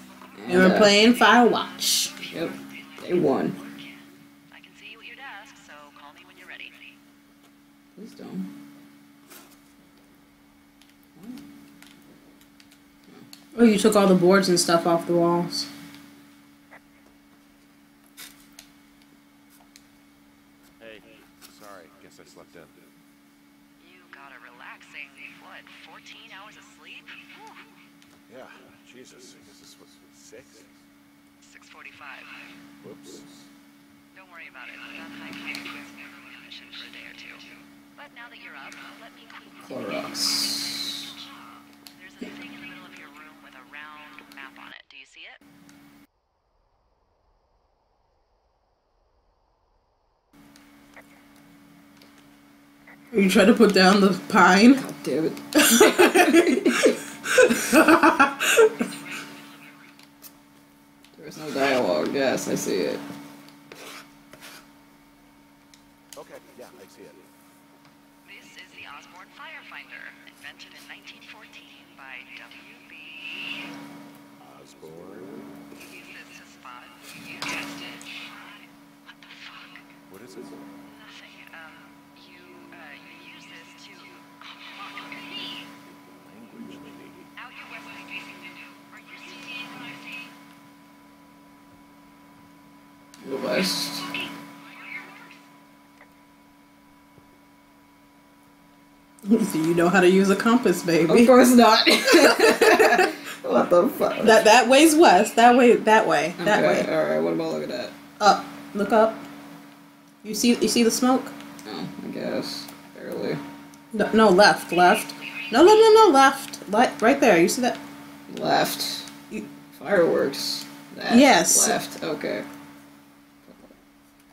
And we're uh, playing Firewatch. Yep. Day one. I can see you at your desk, so call me when you're ready. Please don't. Oh, you took all the boards and stuff off the walls. Hey, sorry, guess I slept in. You got a relaxing, what, 14 hours of sleep? Whew. Yeah, Jesus, I guess this was six. 645. Whoops. Don't worry about it. That high paid quiz commission for a day or two. But now that you're up, let me Clorox. There's a thing in the middle of your room with a round map on it. Do you see it? You try to put down the pine. God damn it. There's no dialogue. Yes, I see it. Okay, yeah, I see it. This is the Osborne Firefinder, invented in 1914 by W.B. Osborne. Use this to spot. You guessed it. What the fuck? What is it? Nothing. Um, you, uh, you use this to. Oh, fuck me! Language lady. Out your west facing window. Are you seeing what I see? The So you know how to use a compass, baby. Of course not. what the fuck? That that way's west. That way. That way. That okay, way. alright, what about looking at? Up. Look up. You see? You see the smoke? Oh, I guess. Barely. No, no left. Left. No, no, no, no. Left. Right, right there. You see that? Left. You- Fireworks. That. Yes. Left. Okay.